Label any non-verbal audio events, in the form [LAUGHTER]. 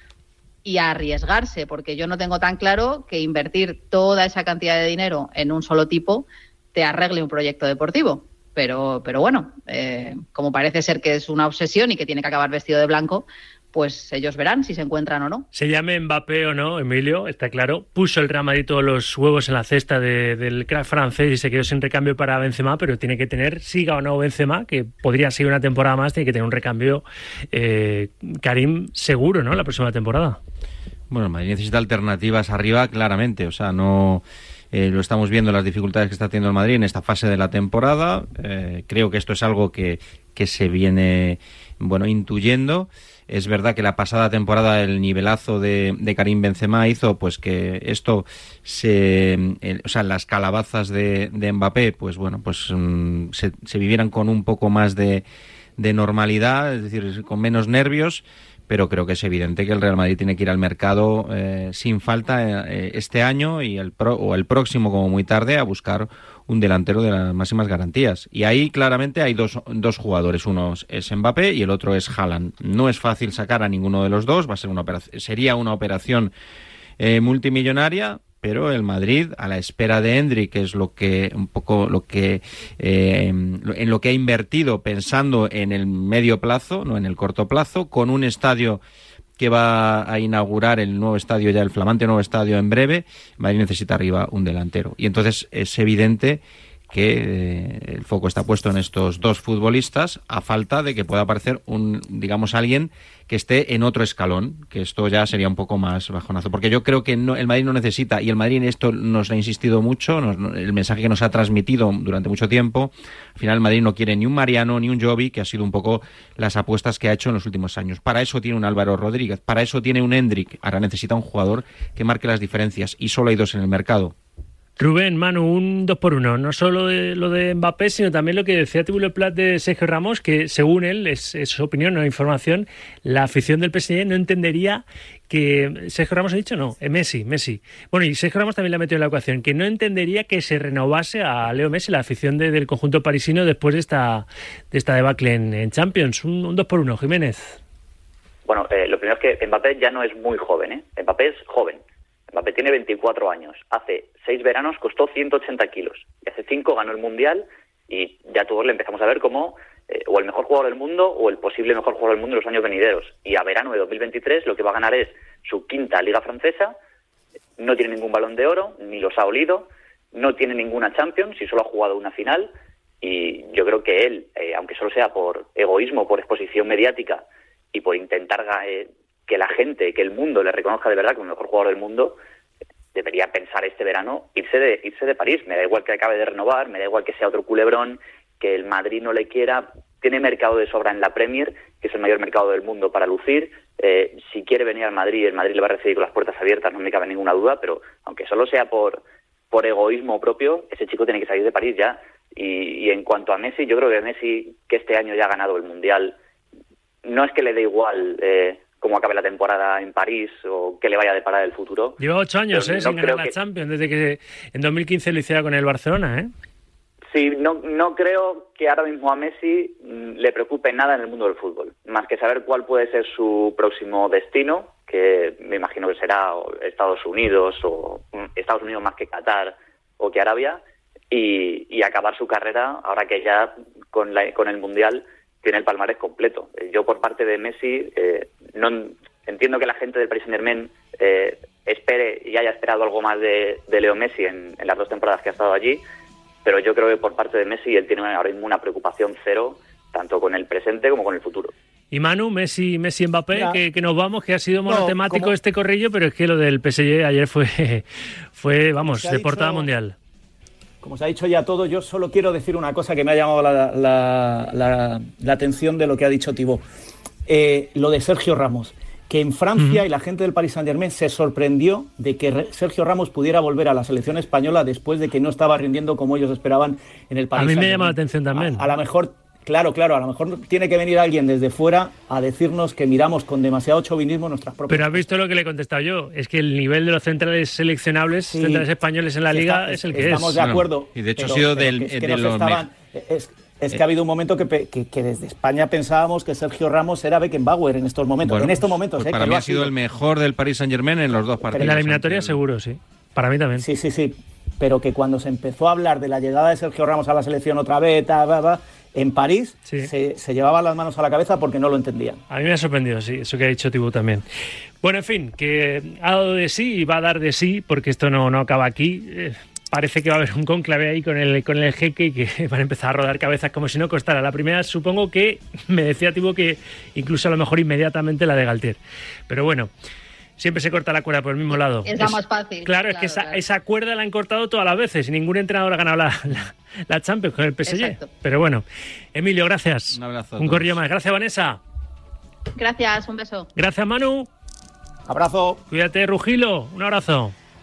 y a arriesgarse, porque yo no tengo tan claro que invertir toda esa cantidad de dinero en un solo tipo te arregle un proyecto deportivo. Pero, pero bueno, eh, como parece ser que es una obsesión y que tiene que acabar vestido de blanco, pues ellos verán si se encuentran o no. Se llame Mbappé o no, Emilio, está claro. Puso el Real Madrid todos los huevos en la cesta del crack francés y se quedó sin recambio para Benzema, pero tiene que tener, siga o no Benzema, que podría seguir una temporada más, tiene que tener un recambio eh, Karim seguro, ¿no? La próxima temporada. Bueno, el Madrid necesita alternativas arriba, claramente. O sea, no... Eh, lo estamos viendo las dificultades que está teniendo el Madrid en esta fase de la temporada. Eh, creo que esto es algo que, que se viene bueno intuyendo. Es verdad que la pasada temporada el nivelazo de, de Karim Benzema hizo pues que esto se, o sea, las calabazas de, de Mbappé, pues bueno, pues mm, se, se, vivieran con un poco más de, de normalidad, es decir, con menos nervios pero creo que es evidente que el Real Madrid tiene que ir al mercado eh, sin falta eh, este año y el pro, o el próximo como muy tarde a buscar un delantero de las máximas garantías. Y ahí claramente hay dos, dos jugadores, uno es Mbappé y el otro es Haaland. No es fácil sacar a ninguno de los dos, va a ser una sería una operación eh, multimillonaria, pero el Madrid a la espera de Hendrik, que es lo que un poco lo que eh, en lo que ha invertido pensando en el medio plazo, no en el corto plazo, con un estadio que va a inaugurar el nuevo estadio ya el flamante nuevo estadio en breve, Madrid necesita arriba un delantero. Y entonces es evidente que eh, el foco está puesto en estos dos futbolistas a falta de que pueda aparecer un digamos alguien que esté en otro escalón que esto ya sería un poco más bajonazo. Porque yo creo que no, el Madrid no necesita y el Madrid esto nos ha insistido mucho el mensaje que nos ha transmitido durante mucho tiempo al final el Madrid no quiere ni un Mariano ni un Jovi que ha sido un poco las apuestas que ha hecho en los últimos años. Para eso tiene un Álvaro Rodríguez para eso tiene un Hendrik ahora necesita un jugador que marque las diferencias y solo hay dos en el mercado Rubén, Manu, un 2 por 1 No solo lo de Mbappé, sino también lo que decía Tibulo Plat de Sergio Ramos, que según él, es, su opinión, no información, la afición del PSG no entendería que Sergio Ramos ha dicho no, eh, Messi, Messi. Bueno, y Sergio Ramos también le ha metido en la ecuación, que no entendería que se renovase a Leo Messi, la afición del conjunto parisino, después de esta, de esta debacle en, Champions. Un, 2 por 1 Jiménez. Bueno, eh, lo primero es que Mbappé ya no es muy joven, ¿eh? Mbappé es joven. Mbappé tiene 24 años. Hace seis veranos costó 180 kilos. Y hace cinco ganó el Mundial y ya todos le empezamos a ver como eh, o el mejor jugador del mundo o el posible mejor jugador del mundo en los años venideros. Y a verano de 2023 lo que va a ganar es su quinta liga francesa. No tiene ningún balón de oro, ni los ha olido. No tiene ninguna Champions y solo ha jugado una final. Y yo creo que él, eh, aunque solo sea por egoísmo, por exposición mediática y por intentar eh, que la gente, que el mundo le reconozca de verdad como el mejor jugador del mundo, debería pensar este verano irse de, irse de París. Me da igual que acabe de renovar, me da igual que sea otro culebrón, que el Madrid no le quiera. Tiene mercado de sobra en la Premier, que es el mayor mercado del mundo para lucir. Eh, si quiere venir al Madrid, el Madrid le va a recibir con las puertas abiertas, no me cabe ninguna duda, pero aunque solo sea por, por egoísmo propio, ese chico tiene que salir de París ya. Y, y en cuanto a Messi, yo creo que Messi, que este año ya ha ganado el Mundial, no es que le dé igual eh, cómo acabe la temporada en París o qué le vaya a deparar el futuro. Lleva ocho años ¿eh? sin ganar la Champions, desde que en 2015 lo hiciera con el Barcelona. ¿eh? Sí, no, no creo que ahora mismo a Messi mm, le preocupe nada en el mundo del fútbol, más que saber cuál puede ser su próximo destino, que me imagino que será Estados Unidos o mm, Estados Unidos más que Qatar o que Arabia, y, acabar su carrera ahora que ya con, la, con el Mundial tiene el palmarés completo. Yo por parte de Messi eh, no entiendo que la gente del Paris Saint Germain eh, espere y haya esperado algo más de, Leo Messi en las dos temporadas que ha estado allí pero yo creo que por parte de Messi él tiene ahora mismo una preocupación cero, tanto con el presente como con el futuro. Y Manu, Messi, Messi Mbappé, que, nos vamos, que ha sido monotemático este corrillo, pero es que lo del PSG ayer fue, [LAUGHS] fue vamos, de portada mundial. Como se ha dicho ya todo, yo solo quiero decir una cosa que me ha llamado la, atención de lo que ha dicho Tibó. Eh, lo de Sergio Ramos que en Francia y la gente del Paris Saint Germain se sorprendió de que Sergio Ramos pudiera volver a la selección española después de que no estaba rindiendo como ellos esperaban en el Paris. A mí me llama la atención también. A, lo mejor, claro, claro, a lo mejor tiene que venir alguien desde fuera a decirnos que miramos con demasiado chauvinismo nuestras propias. Pero has visto lo que le he contestado yo, es que el nivel de los centrales seleccionables, centrales españoles en la liga es el que es. Estamos de acuerdo. y de hecho ha sido del, de los es que ha habido un momento que, desde España pensábamos que Sergio Ramos era Beckenbauer en estos momentos. en estos momentos, pues ¿eh? para mí ha sido, el mejor del Paris Saint Germain en los dos partidos. En la eliminatoria seguro, sí. Para mí también. Sí, sí, sí. Pero que cuando se empezó a hablar de la llegada de Sergio Ramos a la selección otra vez, en París se, llevaban las manos a la cabeza porque no lo entendían. A mí me ha sorprendido, sí, eso que ha dicho Tibú también. Bueno, en fin, que ha dado de sí y va a dar de sí, porque esto no, no acaba aquí. Eh, parece que va a haber un conclave ahí con el, con el jeque y que [LAUGHS] van a empezar a rodar cabezas como si no costara. La primera supongo que [LAUGHS] me decía Tibo que incluso a lo mejor inmediatamente la de Galtier. Pero bueno, siempre se corta la cuerda por el mismo lado. Es la más fácil. Claro, es que esa, cuerda la han cortado todas las veces y ningún entrenador ha ganado la, [LAUGHS] la, Champions con el PSG. Pero bueno, Emilio, gracias. Un abrazo. Un corrillo más. Gracias, Vanessa. Gracias, un beso. Gracias, Manu. Abrazo. Cuídate, Rugilo. Un abrazo.